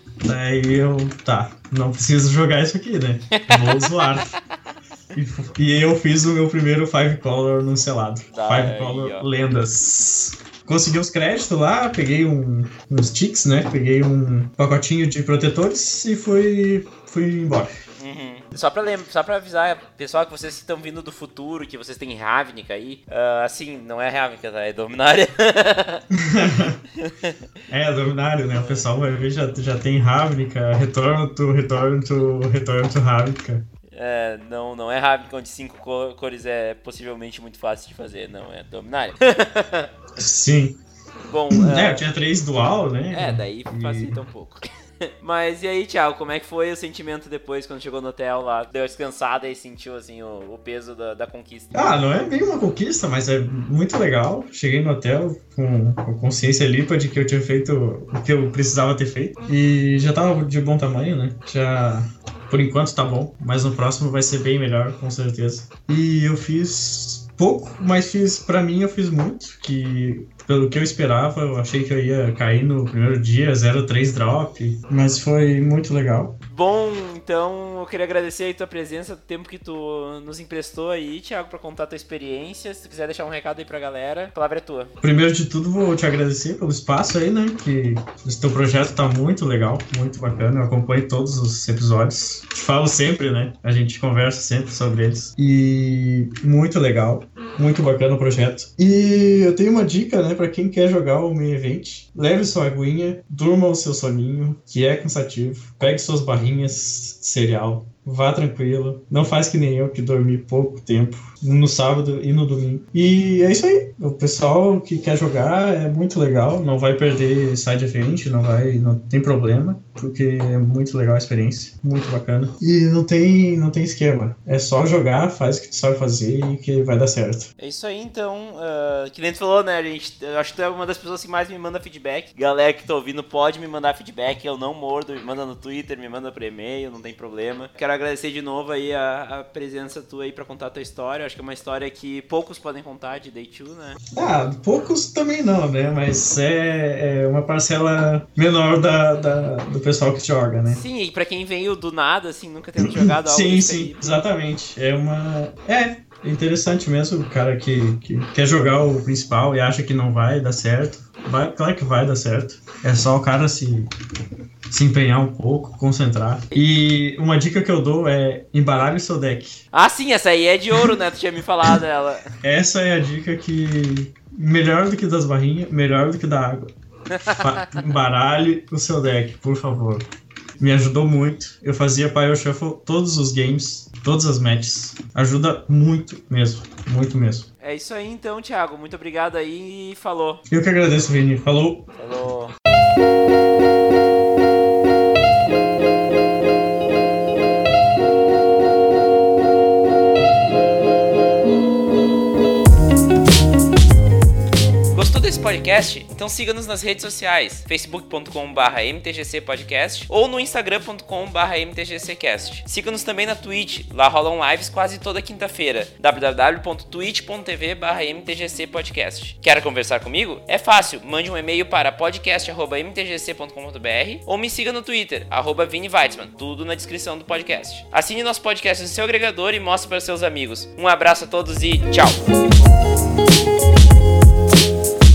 Daí eu, tá, não preciso jogar isso aqui, né? Vou zoar. E, e eu fiz o meu primeiro Five Color no selado. Tá Five Color ó. lendas. Consegui os créditos lá, peguei um, uns ticks, né? Peguei um pacotinho de protetores e fui, fui embora. Uhum. Só pra, lembra, só pra avisar, pessoal, que vocês estão vindo do futuro, que vocês têm Ravnica aí. ah, assim, não é Ravnica, tá? É Dominária. É, Dominário, né? O pessoal vai ver, já, já tem Ravnica, Retorno to, Retorno to, Retorno to Ravnica. É, não, não é Ravnica, onde cinco co- cores é possivelmente muito fácil de fazer, não, é Dominária. Sim. Bom, é, eu tinha três dual, né? É, daí facilita um pouco. Mas e aí, Thiago, como é que foi o sentimento depois, quando chegou no hotel lá? Deu descansada e sentiu, assim, o, o peso da, da, conquista? Ah, não é bem uma conquista, mas é muito legal. Cheguei no hotel com, com consciência limpa de que eu tinha feito o que eu precisava ter feito. E já tava de bom tamanho, né? Já por enquanto tá bom, mas no próximo vai ser bem melhor, com certeza. E eu fiz pouco, mas fiz para mim eu fiz muito, que pelo que eu esperava, eu achei que eu ia cair no primeiro dia, 0,3 drop, mas foi muito legal. Bom, então eu queria agradecer a tua presença, o tempo que tu nos emprestou aí, Thiago, para contar a tua experiência. Se tu quiser deixar um recado aí pra galera, a palavra é tua. Primeiro de tudo, vou te agradecer pelo espaço aí, né? Que esse teu projeto tá muito legal, muito bacana. Eu acompanho todos os episódios. Te falo sempre, né? A gente conversa sempre sobre eles. E muito legal, muito bacana o projeto. E eu tenho uma dica, né, para quem quer jogar o main event. Leve sua aguinha, durma o seu soninho, que é cansativo. Pegue suas barrinhas barrinhas cereal. Vá tranquilo. Não faz que nem eu que dormi pouco tempo no sábado e no domingo. E é isso aí. O pessoal que quer jogar é muito legal. Não vai perder side event, não vai, não tem problema, porque é muito legal a experiência, muito bacana. E não tem, não tem esquema. É só jogar, faz o que tu sabe fazer e que vai dar certo. É isso aí, então. Uh, que nem tu falou, né, gente? Eu acho que tu é uma das pessoas que mais me manda feedback. Galera que tá ouvindo pode me mandar feedback. Eu não mordo, me manda no Twitter, me manda por e-mail, não tem problema. Quero agradecer de novo aí a, a presença tua aí pra contar a tua história acho que é uma história que poucos podem contar de Day 2, né? Ah, poucos também não, né? Mas é, é uma parcela menor da, da, do pessoal que joga, né? Sim, e pra quem veio do nada, assim, nunca tendo jogado algo Sim, sim, exatamente. É uma. É, interessante mesmo o cara que, que quer jogar o principal e acha que não vai dar certo. Vai, claro que vai dar certo. É só o cara se se empenhar um pouco, concentrar. E uma dica que eu dou é embaralhe o seu deck. Ah, sim, essa aí é de ouro, né? Tu tinha me falado dela. Essa é a dica que melhor do que das barrinhas, melhor do que da água. embaralhe o seu deck, por favor. Me ajudou muito. Eu fazia Pyro Shuffle todos os games, todas as matches. Ajuda muito mesmo, muito mesmo. É isso aí então, Thiago. Muito obrigado aí e falou. Eu que agradeço, Vini. Falou. Falou. Podcast? Então siga-nos nas redes sociais, facebook.com.br mtgcpodcast ou no instagram.com.br mtgccast. Siga-nos também na Twitch, lá rolam lives quase toda quinta-feira, www.twitch.tv mtgcpodcast. Quer conversar comigo? É fácil, mande um e-mail para podcast.mtgc.com.br ou me siga no Twitter, arroba tudo na descrição do podcast. Assine nosso podcast no seu agregador e mostre para seus amigos. Um abraço a todos e tchau!